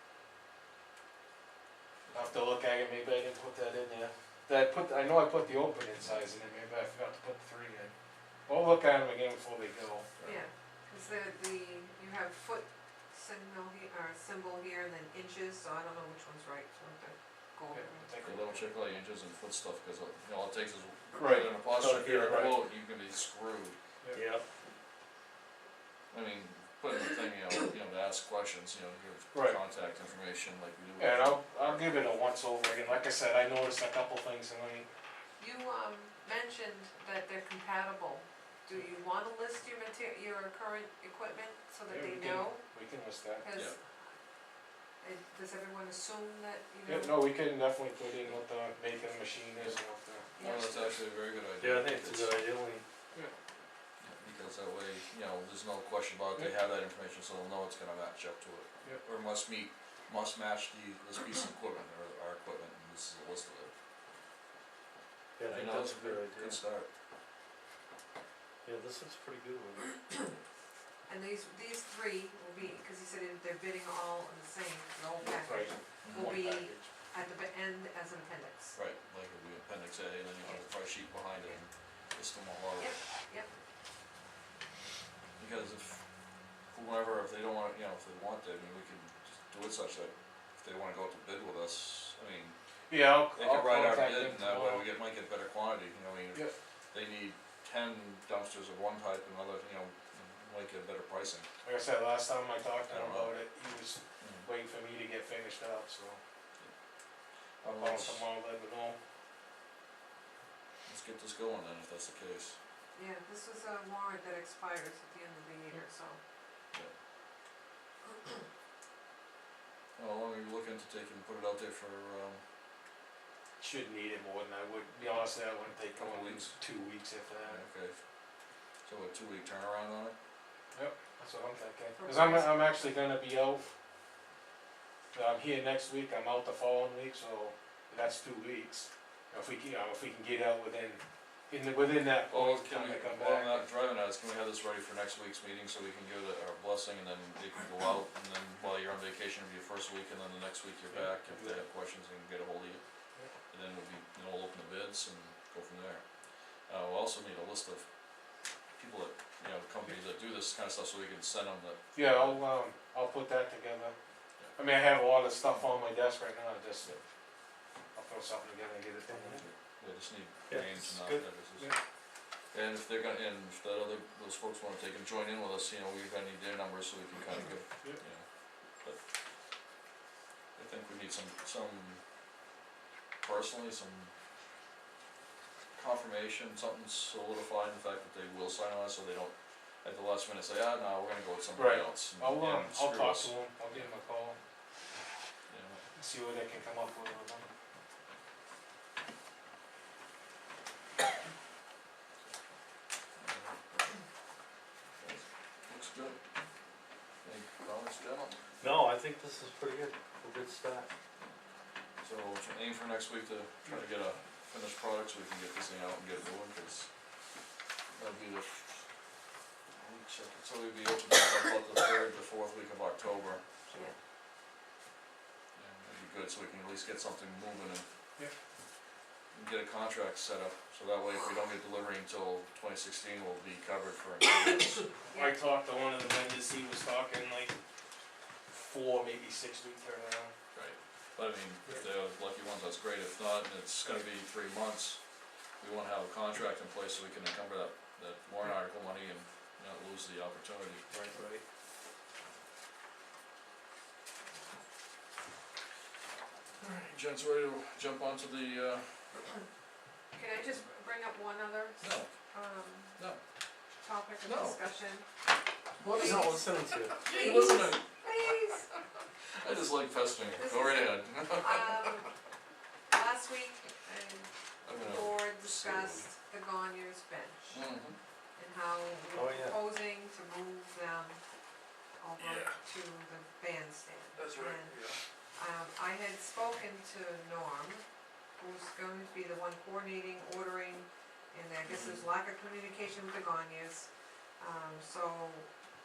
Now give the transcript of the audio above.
I'll have to look at it, maybe I didn't put that in there. That I put, I know I put the opening size in there, maybe I forgot to put the three in. We'll look at them again before they go. Yeah, cause the, the, you have foot signal here, or symbol here, and then inches, so I don't know which one's right, so I have to go Okay, over. we'll it. take For a little look. chick-fil-A inches and foot stuff, cause all- you know, all it takes is Right, an apostrophe here, yeah, a right. quote, you can be screwed. Yep. I mean, putting the thing out, you know, to ask questions, you know, Right. give contact information like we do. with- Yeah, and I'll, I'll give it a once over again, like I said, I noticed a couple things and I, You, um, mentioned that they're compatible, do you wanna list your mater, your current equipment, so that Yeah, we they can- know? we can list that. Cause, it, does everyone assume that, you Yep, know? no, we can definitely put in what the making machine is and what the, Well, that's actually a very good idea. Yeah, I think it's a because- good idea, only, Because that way, you know, there's no question about it, they have that information, so they'll know it's gonna match up to it. Yep. Or must meet, must match the, this piece of equipment, or our equipment, and this is a list of it. yeah, I You think know, that's it's a good idea. Good start. Yeah, this looks pretty good one. And these, these three will be, cause he said they're bidding all on the same, the whole right, package, will one be package. at the b- end as an appendix. Right, like it'll be appendix A, and then you have the price sheet behind it, and list them all out. Yep, yep. Because if, whoever, if they don't wanna, you know, if they want to, I mean, we can just do it such that if they wanna go out to bid with us, I mean, Yeah, I'll, they I'll can write our contact bid, them and that way tomorrow. we get, might get better quantity, you know, I mean, if Yep. they need ten dumpsters of one type, and another, you know, might get better pricing. Like I said, last time I talked to I him don't know. about it, he was waiting for me to get finished up, so I'll call him Let's, tomorrow, let him know. let's get this going then, if that's the case. Yeah, this was a warrant that expires at the end of the year, so. Mm. How long are you looking to take and put it out there for, um, Should need it more than I would, be honest, that wouldn't take Couple more than weeks. two weeks if uh, that. okay, so a two-week turnaround on it? That's what I'm thinking, cause I'm, I'm actually gonna be out. I'm here next week, I'm out the following week, so that's two weeks. If we can, you know, if we can get out within, in the, within that Well, point, Oh, can time we, to come while I'm not back. driving at us, can we have this ready for next week's meeting so we can give it our blessing and then they can go out and then while you're on vacation, it'll be your first week and then the next week you're Yeah, back, if do they that. have questions, they can get ahold of you. And then we'll be, you know, we'll open the bids and go from there. Uh, we'll also need a list of people that, you know, companies that do this kinda stuff so we can send them the, Yeah, I'll, um, I'll put that together. I mean, I have a lot of stuff on my desk right now, just, uh, I'll throw something together and get it done. they just need Yeah, names it's and not good. addresses. Yeah. And if they're gonna, and if that other, those folks wanna take and join in with us, you know, we're gonna need their numbers so we can kinda give, Yeah. you know, but I think we need some, some, personally, some confirmation, something solidified in the fact that they will sign on, so they don't at the last minute say, ah, no, we're gonna go with somebody Right. else and I'll, and um, I'll screw talk us," to him, I'll give him a call, you know. see what they can come up with, with him. Looks good. Any comments, gentlemen? No, I think this is pretty good, a good start. So we'll tr- aim for next week to try to get a finished product so we can get this thing out and get it going, cause that'll be the, f- let me check it, so we'd be open up about the third, the fourth week of October, so. Yeah. Yeah, that'd be good, so we can at least get something moving and Yeah. and get a contract set up, so that way if we don't get delivery until twenty sixteen, we'll be covered for improvements. I talked to one of the vendors, he was talking like four, maybe six week turnaround. Right, but I mean, if they're the lucky ones, that's great, if not, and it's gonna be three months, we wanna have a contract in place so we can encumber that, that warrant article money and not lose the opportunity. Right, right. Alright, Jen's ready to jump onto the, uh, Can I just bring up one other, no, um, no. topic of No. discussion? What is that listening to? It wasn't a, Please, I just like pestering, go right ahead. um, last week, I, I'm the gonna- board discussed the Gonyers bench Mhm. and how Oh, we're yeah. proposing to move them over Yeah. to the bandstand. And yeah. Um, I had spoken to Norm, who's going to be the one coordinating, ordering, and I guess there's lack of communication with the Gonyas. Um, so,